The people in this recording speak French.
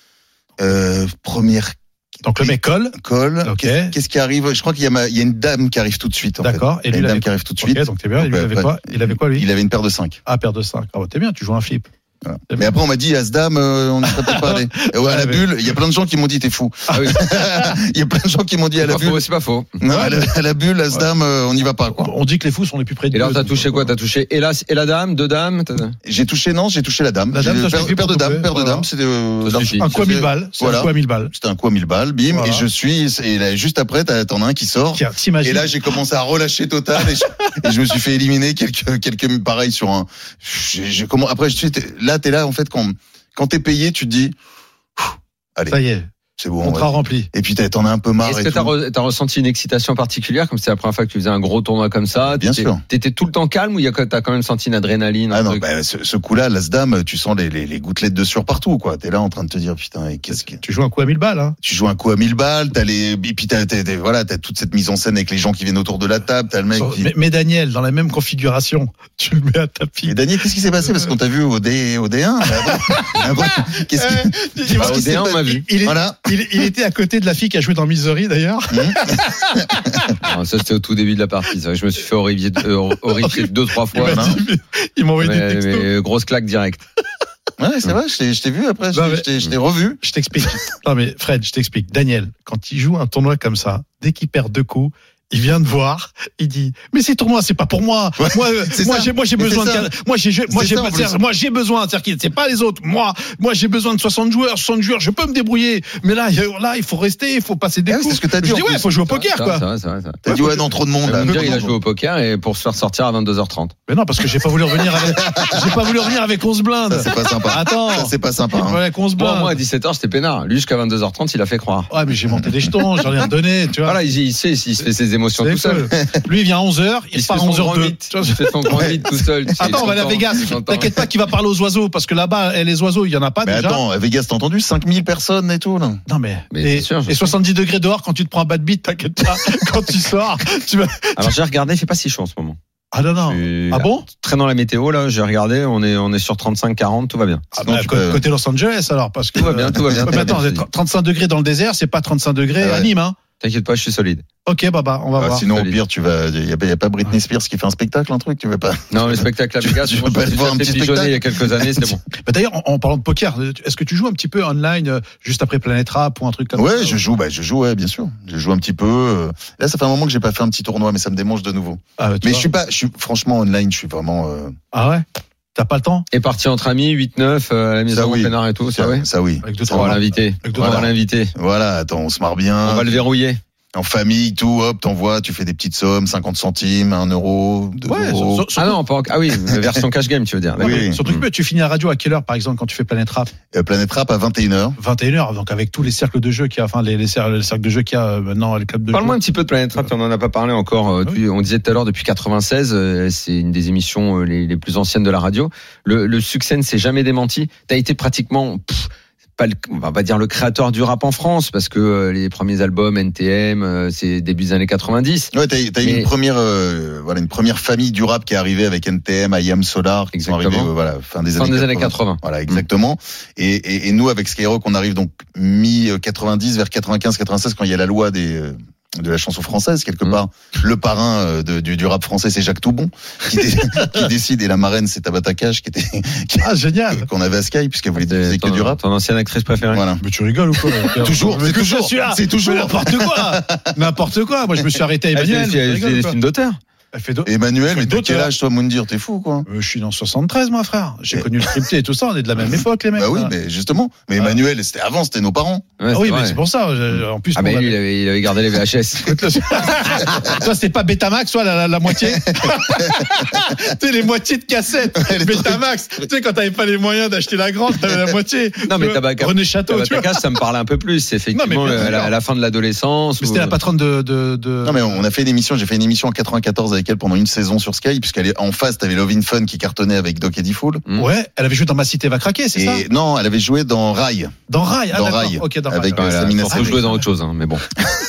Euh, première Donc le mec colle. colle. Ok. Qu'est-ce- Qu'est-ce qui arrive Je crois qu'il y, a ma- il y a une dame qui arrive tout de suite. en fait. D'accord. Et Il y a lui, une il dame avait qui arrive tout de Ok, suite. donc t'es bien. Et lui, Ouais, il avait ouais. quoi Il avait quoi lui Il avait une paire de 5 Ah, paire de 5. Ah, bah, t'es bien, tu joues un flip. Voilà. Mais après, on m'a dit, Asdam, euh, on ne serait pas parlé. Et ouais, à la Ouais, bulle, il y a plein de gens qui m'ont dit, t'es fou. Ah oui, c'est Il y a plein de gens qui m'ont dit, à la pas bulle, faux, c'est pas faux. non, à, la, à la bulle, Asdam, euh, on n'y va pas, quoi. On dit que les fous sont les plus près de Et là, Dieu, t'as donc, touché quoi T'as touché et la, et la dame, deux dames t'as- J'ai touché, non, j'ai touché la dame. La dame, J'ai- ça paire, suffit paire de pour dames, couper, paire de euh, voilà. dames, c'est de- Ça suffit. Un quoi ça fait- mille balles. C'est Voilà. un quoi mille balles. C'était un quoi mille balles, bim, Voilà. et je suis, et là, juste après, t'as- t'en as un qui sort. Tiens, t'imagines. Et là, j'ai commencé à relâcher total et je, et je me suis fait éliminer quelques quelques pareil sur un. j'ai- j'ai comment après je suis là t'es là en fait quand quand t'es payé tu te dis ça y est, c'est bon. contrat ouais. rempli. Et puis t'as- t'en as un peu marre. Est-ce Et que tout. t'as re- t'as ressenti une excitation particulière comme c'est la première fois que tu faisais un gros tournoi comme ça Bien t'étais- sûr. T'étais tout le temps calme ou il y a que- t'as quand même senti une adrénaline un Ah non, truc bah, ce, ce coup-là, l'Asdam, tu sens les, les, les gouttelettes de sueur partout, quoi. T'es là en train de te dire, putain, mais qu'est-ce que. Tu joues un coup à mille balles. Hein. Tu joues un coup à 1000 balles, t'as les. Et puis t'as, t'as- t'as- voilà, t'as toute cette mise en scène avec les gens qui viennent autour de la table, t'as le mec Sans- qui. mais, mais Daniel, dans la même configuration, tu le mets à tapis. Et Daniel, qu'est-ce qui s'est passé Parce qu'on t'a vu au, D, au D1. là. Avant- qu'est-ce qui. Eh, qu'est-ce Bah, qui au s'est D1, on passé m'a vu. Il, est- Voilà. il- il était à côté de la fille qui a joué dans Missouri d'ailleurs. Non, Ah, Ça c'était au tout début de la partie. ça. Je me suis fait horrifier, euh, horrifier deux trois Il fois. m'a hein. dit- il m'a envoyé des Mais- textos. mais grosse claque directe. Ouais, c'est vrai, je t'ai, je t'ai vu après, je, Non, t'ai- mais- je t'ai, je t'ai revu. Je t'explique. Non mais Fred, je t'explique. Daniel, quand il joue un tournoi comme ça, dès qu'il perd deux coups, il vient de voir, il dit mais ces tournois c'est pas pour moi. Ouais, moi euh, c'est moi ça. j'ai moi j'ai Mais besoin de c'est ça. quar- moi j'ai moi C'est j'ai ça, pas- en plus. moi j'ai besoin c'est-à-dire que c'est pas les autres. Moi moi j'ai besoin de 60 joueurs, 60 joueurs, je peux me débrouiller. Mais là il y a- là il faut rester, il faut passer des Ah oui, coups. c'est ce que t'as dit, Je en dis ouais, plus. faut jouer au poker Ça, quoi. ça, ça, ça. T'as dit, ouais, non, trop de monde, Ça là. veut me dire, il a Non, joué au poker et pour se faire sortir à 22h30. Mais non parce que j'ai pas voulu revenir avec j'ai pas voulu revenir avec 11 blindes. Ça, c'est pas sympa. Attends. Ça, c'est pas sympa. hein. Ah, Ouais, avec 11 Moi, blindes. moi, à 17h, j'étais peinard. Lui, jusqu'à 22h30, il a fait croire. Ouais, mais j'ai monté des jetons, j'en ai redonné, tu vois. Voilà, il, il sait, il se fait ses émotions tout Bah. C'est seul. cool. Lui, il vient à 11h, il, Il se fait part à son grand 11h02. vide. Il se fait son grand vide tout seul. tu sais, il est Attends, on va aller à content, Vegas. il est content. T'inquiète pas qu'il va parler aux oiseaux, parce que là-bas, eh, les oiseaux, il y en a pas Mais déjà. attends, à Vegas, t'as entendu 5000 personnes et tout, là. Non, mais. Mais et, c'est sûr, je et 70 degrés dehors, quand tu te prends un bad beat, t'inquiète pas. quand tu sors, tu vas. Alors, j'ai regardé, il fait pas si chaud en ce moment. Ah non, non. Tu- Ah bon Traînant la météo, là, j'ai regardé, on est, on est sur 35-40, tout va bien. Ah Sinon, bah, tu co- peux- Côté Los Angeles, alors, parce que. Tout va bien, tout va bien. Euh, mais attends, Très bien, c'est 35 degrés dans le désert, c'est pas 35 degrés Ah ouais. à Nîmes, hein. T'inquiète pas, je suis solide. Ok, Baba, on va Ah, voir. sinon, au Salut. pire, tu vas, il y, a pas- y a pas Britney Spears qui fait un spectacle, un truc, tu veux pas. Non, le spectacle à Tu- Vegas, tu bon, veux je pas me suis voir un fait petit pigeonner il y a spectacle quelques années, c'est bon. Bah, D'ailleurs, en, en parlant de poker, est-ce que tu joues un petit peu online, euh, juste après Planète Rap ou un truc comme ça hein. Ouais, je joue, bah, je joue, ouais, bien sûr. Je joue un petit peu. euh. Là, ça fait un moment que j'ai pas fait un petit tournoi, mais ça me démange de nouveau. Ah, tu Mais vois. je suis pas, je suis, franchement, online, je suis vraiment, euh, Ah ouais T'as pas le temps Et parti entre amis, 8-9, euh, à la Ça, maison oui. de Pénard et tout, ça, ouais. ça oui. Oh, Avec deux, On trois va l'inviter. Avec Ah. deux, On va trois- l'inviter. Voilà, attends, on se marre On bien. va le verrouiller. En famille, tout, hop, t'envoies, tu fais des petites sommes, 50 centimes, 1 euro, 2 Ouais, euros. sur- sur- Ah non, pas encore. Ah oui, version cash game, tu veux dire. Oui. Surtout que tu finis à la radio à quelle heure, par exemple, quand tu fais Planète Rap Euh, Planète Rap à 21h. 21h, donc avec tous les cercles de jeu qu'il y a, enfin, les, les cer- les cercles de jeu qu'il y a euh, maintenant, les clubs de Parle-moi jeu. un petit peu de Planète Rap, on n'en a pas parlé encore. Euh, Ah tu- on disait tout à l'heure, depuis 96, euh, c'est une des émissions euh, les, les plus anciennes de la radio. Le, le succès ne s'est jamais démenti. T'as été pratiquement, pff, pas le- on va pas dire le créateur du rap en France, parce que euh, les premiers albums, NTM, euh, c'est début des années 90. Ouais, t'as, t'as eu Mais- une première, euh, voilà, une première famille du rap qui est arrivée avec NTM, IAM Solar, qui sont Exactement. arrivés, euh, voilà, fin des Fin années des 80. années Mm. 80. Voilà, exactement. Et, et, et nous, avec Skyrock, on arrive donc mi-90 vers 95-96, quand il y a la loi des, euh, de la chanson française, quelque Mm. part. Le parrain euh, de- du, du rap français, c'est Jacques Toubon, qui, dé- qui décide, et la marraine, c'est Tabata Cash, qui était, Ah, génial qu'on avait à Sky, puisqu'elle voulait diffuser que ton, du rap. ton ancienne actrice préférée. Voilà. Mais tu rigoles ou quoi Toujours, Mais c'est que toujours, je suis là. c'est toujours. Mais n'importe quoi N'importe quoi Moi, je me suis arrêté à Elle fait Emmanuel. aussi- elle tu faisait rigoles ou des quoi films d'auteur. Elle fait d'autres- Emmanuel, mais t'as D'autres, quel là. âge, toi, Moundir T'es fou, quoi. Euh, Je suis dans 73, moi, frère. J'ai Mais- connu le crypté et tout ça, on est de la même époque, les mecs. Bah oui, là. mais justement. Mais Ah. Emmanuel, c'était avant, c'était nos parents. Ouais, Ah c'est oui, vrai. mais c'est pour ça. je- En plus, Ah, nous, mais on lui, il avait- avait, il avait gardé les VHS. toi, c'était pas Betamax, toi, la, la- la moitié. tu sais, les moitiés de cassettes. Les trucs- Betamax. Tu sais, quand t'avais pas les moyens d'acheter la grande, t'avais la moitié. Non, mais Tu vois, Tabata- René Château, tu vois. Tabata Cash, ça me parlait un peu plus. C'est effectivement Non, mais bien le- à la, sûr. à la fin de l'adolescence. euh, Mais où- c'était la patronne de. de, de- Non mais on a fait une émission, j'ai fait une émission en 94 avec elle pendant une saison sur Sky, puisqu'elle est en face, t'avais Love in Fun qui cartonnait avec Doc Eddie Fool. Ouais, elle avait joué dans Ma Cité va craquer, c'est ça Et non, elle avait joué dans Rail. Dans Rail. ah, dans d'accord. Rail. Ok, dans Avec- Rail. Ah, euh, Ouais, Samina faut Seri. jouer dans autre chose, hein, mais bon.